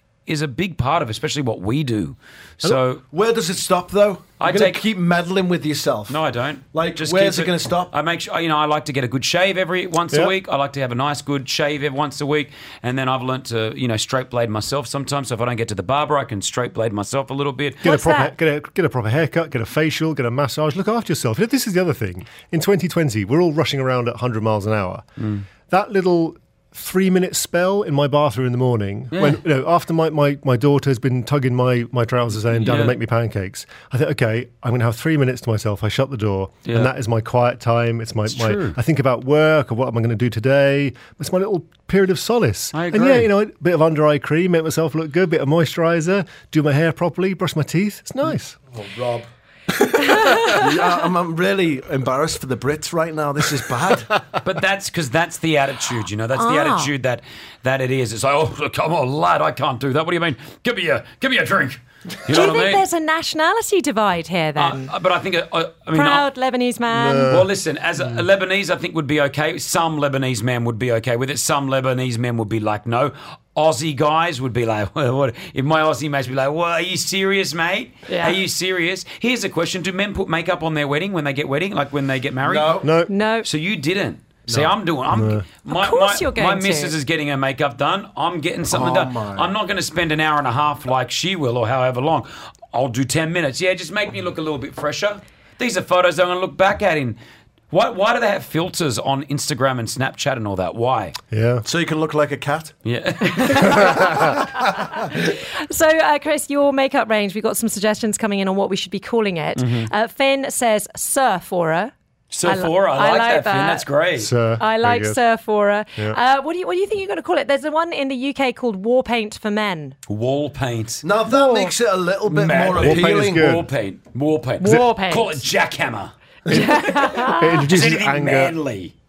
is a big part of, especially what we do. So Where does it stop though? I You're gonna take- keep meddling with yourself. no, I don't. Like, keep where's it gonna stop? I make sure, you know, I like to get a good shave every once Yeah. a week. I like to have a nice good shave every once a week, and then I've learnt to, you know, straight blade myself sometimes. So if I don't get to the barber, I can straight blade myself a little bit. Get What's a proper that? get a get a proper haircut, get a facial, get a massage. Look after yourself. You know, This is the other thing. In 2020, we're all rushing around at 100 miles an hour. That little three minute spell in my bathroom in the morning, when you know, after my, my, my daughter has been tugging my, my trousers and down Yeah. to make me pancakes, I think, okay, I'm going to have three minutes to myself. I shut the door, Yeah. and that is my quiet time. It's my, my true. I think about work or what am I going to do today. It's my little period of solace. I And yeah, agree. you know, a bit of under eye cream, make myself look good, bit of moisturizer, do my hair properly, brush my teeth. It's nice. Oh, Rob. yeah, I'm, I'm really embarrassed for the Brits right now. This is bad. But that's because that's the attitude, you know. That's Ah. the attitude that that it is. It's like, oh, come on, lad, I can't do that. What do you mean? Give me a give me a drink. You Do know you what think I mean? there's a nationality divide here then? Uh, but I think, uh, I I mean, I- Proud Lebanese man. well, listen, as a, a Lebanese, I think would be okay. Some Lebanese men would be okay with it. Some Lebanese men would be like, no, Aussie guys would be like, well, what, if my Aussie mates would be like, well, are you serious, mate? Yeah. Are you serious? Here's a question: Do men put makeup on their wedding when they get wedding, like when they get married? No. No. No. So you didn't. See, I'm doing. I'm. My, Of course my, you're going My to. missus is getting her makeup done. I'm getting something Oh, done. my. I'm not going to spend an hour and a half like she will, or however long. I'll do ten minutes. Yeah, just make me look a little bit fresher. These are photos I'm going to look back at in. Why, why do they have filters on Instagram and Snapchat and all that? Why? Yeah. So you can look like a cat. Yeah. So, uh, Chris, your makeup range, we've got some suggestions coming in on what we should be calling it. Mm-hmm. Uh, Finn says Surfora. So li- Sephora, I, I like like, that, Finn. that. That's great. So, I Uh, very like good. Surfora. Yeah. Uh, what, do you, what do you think you're going to call it? There's the one in the UK called War Paint for Men. Wall paint. Now that makes it a little bit Mad. more Wall paint is appealing. good. Wall paint. Wall paint. Wall paint. Call it jackhammer. It Ah. Is introduces anything anger. manly?